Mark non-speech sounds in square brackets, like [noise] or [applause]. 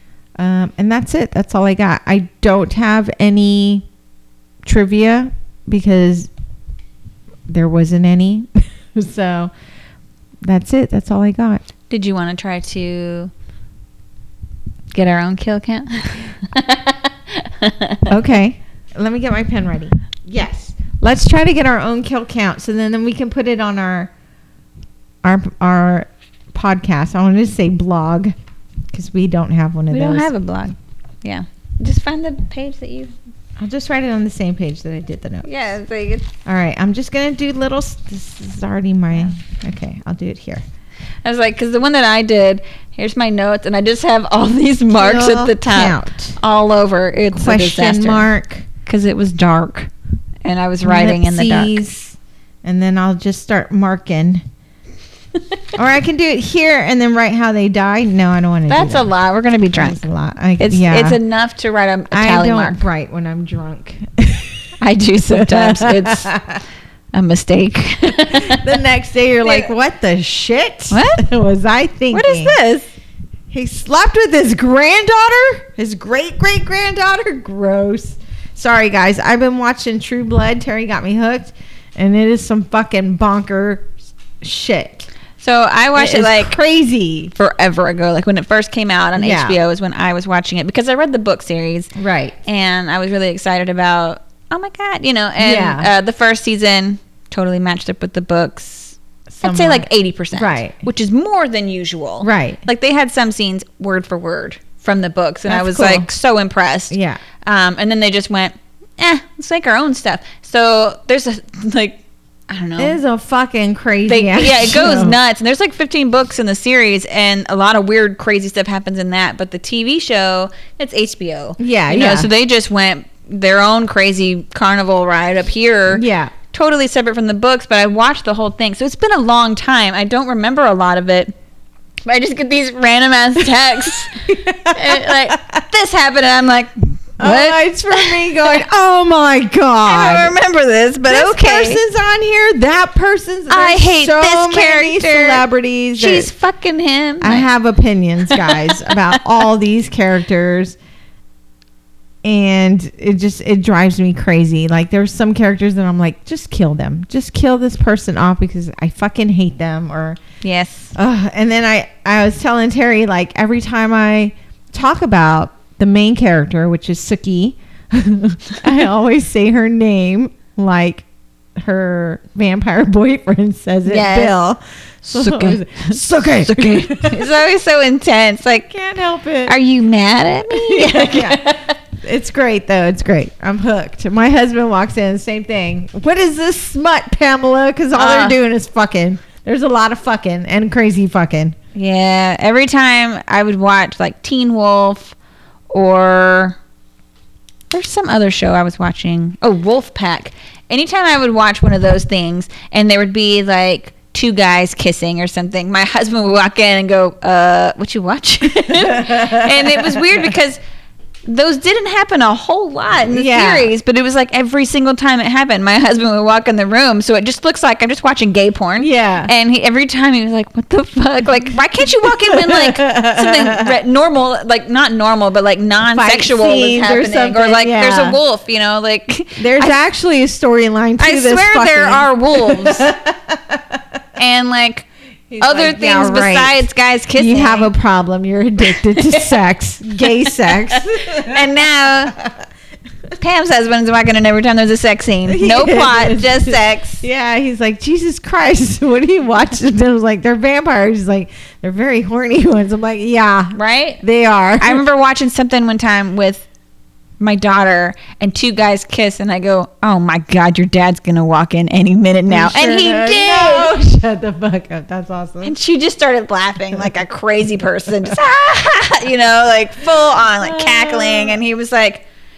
Um, and that's it. That's all I got. I don't have any trivia because there wasn't any. [laughs] so that's it. That's all I got. Did you want to try to get our own kill count? [laughs] okay. Let me get my pen ready. Yes. Let's try to get our own kill count so then, then we can put it on our our our podcast. I wanted to say blog because we don't have one of We those. don't have a blog. Yeah. Just find the page that you. I'll just write it on the same page that I did the note. Yeah, it's like it's, All right. I'm just going to do little. s- This is already my. Okay. I'll do it here. I was like, because the one that I did, here's my notes, and I just have all [laughs] these marks at the Kill top, count. all over. It's a Question disaster. mark. Because it was dark, and I was writing in the dark. [laughs] ellipses, And then I'll just start marking. or I can do it here and then write how they die. No, I don't want to. That's do a that. lot. We're gonna be drunk. That's a lot. I, It's yeah. it's enough to write a, a I tally don't mark. write when I'm drunk. [laughs] I do sometimes. It's a mistake. [laughs] the next day, [laughs] you're like, "What the shit? What? [laughs] was I thinking? What is this? He slept with his granddaughter, his great great granddaughter. Gross. Sorry, guys. I've been watching True Blood. Terry got me hooked, and it is some fucking bonker shit. So I watched it, is like crazy. forever ago. Like when it first came out on Yeah. HBO is when I was watching it because I read the book series Right. and I was really excited about. Oh my god, you know, and Yeah. uh, the first season totally matched up with the books. I'd say Somewhat. like eighty percent, Right. Which is more than usual, Right. Like they had some scenes word for word from the books, and I That's was cool. like so impressed. Yeah. Um, and then they just went, eh, let's make our own stuff. So there's a [laughs] like, I don't know, It is a fucking crazy. Oh. they, yeah, it ass goes show. nuts. And there's like 15 books in the series, and a lot of weird, crazy stuff happens in that. But the TV show, it's HBO. Yeah, you know, yeah. so they just went their own crazy carnival ride up here. Yeah. totally separate from the books. But I watched the whole thing, so it's been a long time. I don't remember a lot of it. But I just get these random [laughs] ass texts, And, like this happened, and I'm like, what? Oh, it's for me going. [laughs] Oh my I god. don't remember this, but this okay. person's on here. That person's. I there's hate so this many character. Celebrities. that- She's fucking him. [laughs] I have opinions, guys, about all these characters. and it just it drives me crazy. Like there's some characters that I'm like, just kill them, just kill this person off because I fucking hate them. Or Yes. Ugh. and then I I was telling Terry like every time I talk about the main character, which is Suki, [laughs] I always say her name like her vampire [laughs] boyfriend says it. Yes. Bill. So Suki. [laughs] [laughs] Suki. [laughs] it's always so intense. Like, Can't help it. are you mad at me? [laughs] yeah, yeah. [laughs] It's great though. It's great. I'm hooked. My husband walks in, same thing. What is this smut, Pamela? Because all Uh. they're doing is fucking. There's a lot of fucking and crazy fucking. Yeah, every time I would watch like Teen Wolf or there's some other show I was watching. Oh, Wolf Pack. Anytime I would watch one of those things and there would be like two guys kissing or something, my husband would walk in and go, "Uh, what you watch?" [laughs] and it was weird because those didn't happen a whole lot in the Yeah. series, but it was like every single time it happened, my [laughs] husband would walk in the room, so it just looks like I'm just watching gay porn. Yeah. And he, every time he was like, "What the fuck? Like, why can't you walk in when like [laughs] something re- normal, like not normal, but like non-sexual is scenes or happening, or, something, like there's a yeah. wolf, you know? [laughs] Like, There's I, actually a storyline [laughs] to I this. swear fucking. there are [laughs] wolves, and like He's other like, things "Yeah, right. besides guys kissing. You [laughs] have a problem. You're addicted to sex, [laughs] gay sex. and now Pam's husband's walking in every time there's a sex [laughs] scene. No plot, just sex. Yeah, he's like, Jesus Christ, [laughs] what are you watching? I was like, they're vampires. He's like, they're very horny [laughs] ones. I'm like, yeah, Right? they are. [laughs] I remember watching something one time with my daughter and two guys kiss and I go, "Oh my god, your dad's going to walk in any minute now." Sure and he does. did. No, [laughs] shut the fuck up. That's awesome. And she just started laughing like a crazy person. Just, [laughs] you know, like full on like cackling and he was like,